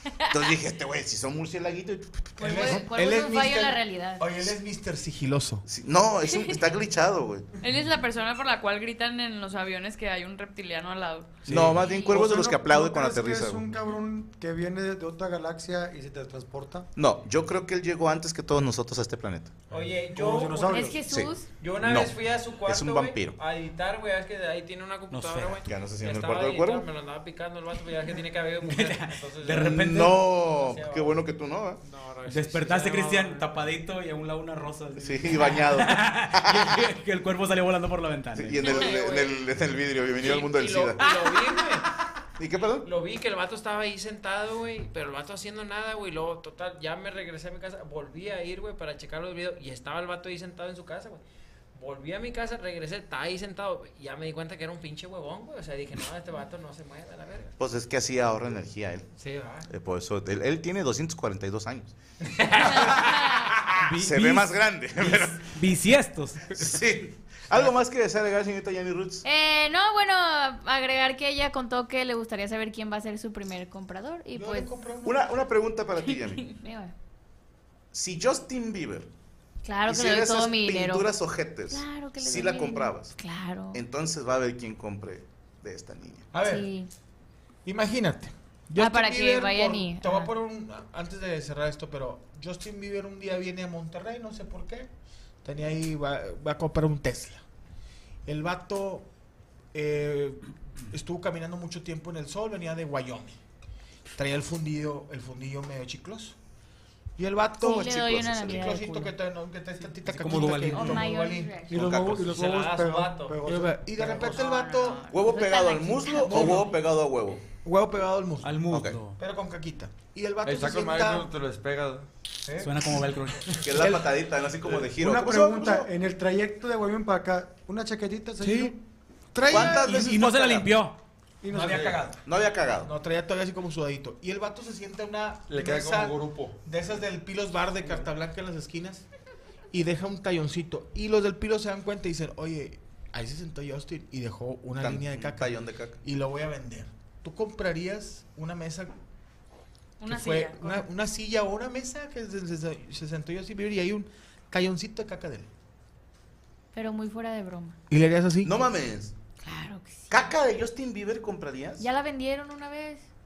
Entonces dije, este güey, si son murciélaguitos... Cuervo de- cuervo de Pues, un fallo en la realidad. Oye, él es Mr. Sigiloso. Sí, No, es un- está glitchado, güey. Él es la persona por la cual gritan en los aviones que hay un reptiliano al lado. No, más bien cuervos O sea, de los ¿no- que aplauden no cuando crees que aterriza. Es güey. un cabrón que viene de de otra galaxia y se te transporta. No, yo creo que él llegó antes que todos nosotros a este planeta. Oye, Como yo. los dinosaurios. Es Jesús. Yo una No, vez fui a su cuarto. es un güey, vampiro. a editar, güey. Es que ahí tiene una computadora, sé. güey. Ya no sé si Y en el estaba cuarto del editando, cuervo. Me lo andaba picando el vato, pero ya es que tiene cabello. de mujer, entonces De yo- repente- No, qué bueno que tú no, ¿eh? No, no, sí, sí, Despertaste, sí, Cristian, no, tapadito y a un lado una rosa. así. Sí, y bañado. Que- que el cuerpo salió volando por la ventana. Sí, y en el, en el- en el vidrio, bienvenido al mundo del y lo- SIDA. Ah. y lo vi, güey. ¿Y qué, perdón? Lo vi que el vato estaba ahí sentado, güey, pero el vato haciendo nada, güey. Luego, total, ya me regresé a mi casa, volví a ir, güey, para checar los videos y estaba el vato ahí sentado en su casa, güey. Volví a mi casa, regresé, estaba ahí sentado. Y ya me di cuenta que era un pinche huevón, güey. O sea, dije, no, este vato no se mueve a la verga. Pues es que así ahorra energía él. Sí, va. Eh, Por eso, él, él tiene 242 años. Se ve más grande. pero- Bisiestos. sí. Algo más que desear agregar, señorita Jenny Roots. Eh, no, bueno, agregar que ella contó que le gustaría saber quién va a ser su primer comprador y pues... Una, una pregunta para ti, Jenny. Mira, Si Justin Bieber Claro que le hiciera doy todo esas mi dinero. pinturas ojetes, Claro que le si doy la mi dinero. comprabas, Claro. entonces va a haber quien compre de esta niña. A ver, Sí. imagínate. Ah, para que Bieber vayan por- y- Te voy a ajá. poner un- Antes de cerrar esto, pero Justin Bieber un día viene a Monterrey, no sé por qué. Tenía ahí, va, va a comprar un Tesla. El vato eh, estuvo caminando mucho tiempo en el sol, venía de Wyoming. Traía el fundillo, el fundillo medio chicloso. Y el vato, Sí, el le doy una chiclosos, el nalgada de chiclosito culo. que trae, no, que trae esta tita así como caquita Duvalín. que- Oh como my God, Duvalín. Rex. Y los Con huevos, y cactus. los Se la huevos das a un pegó- vato. pegosos. Y de repente el No, no, vato, Oh, no. Eso ¿Huevo está pegado la al muslo chingada. o huevo pegado a huevo? huevo pegado al muslo. Al muslo. Pero con caquita. Y el vato Está se con sienta- Mario, te lo despega. ¿eh? Suena como velcro. Que es la patadita, ¿no? así como de giro. Una ¿Cómo se llama? pregunta, ¿Cómo se en el trayecto de Wyoming para acá, una chaquetita se Sí. vino Traía- ¿Cuántas veces? Y, y no se la limpió. y No nos había cagado. llama? No había cagado. No, traía todavía así como sudadito. Y el vato se sienta una Le queda queda como grupo. de esas del Pilos Bar de Carta Blanca en las esquinas y deja un talloncito. Y los del Pilos se dan cuenta y dicen, oye, ahí se sentó Justin y dejó una Tan- línea de un caca tallón de caca. y lo voy a vender. ¿Tú comprarías una mesa? que Una fue- silla. una, una silla o una mesa que se, se- se- se sentó Justin Bieber y hay un talloncito de caca de él. Pero muy fuera de broma. ¿Y le harías así? No mames. Claro que sí. ¿Caca de Justin Bieber comprarías? Ya la vendieron una vez.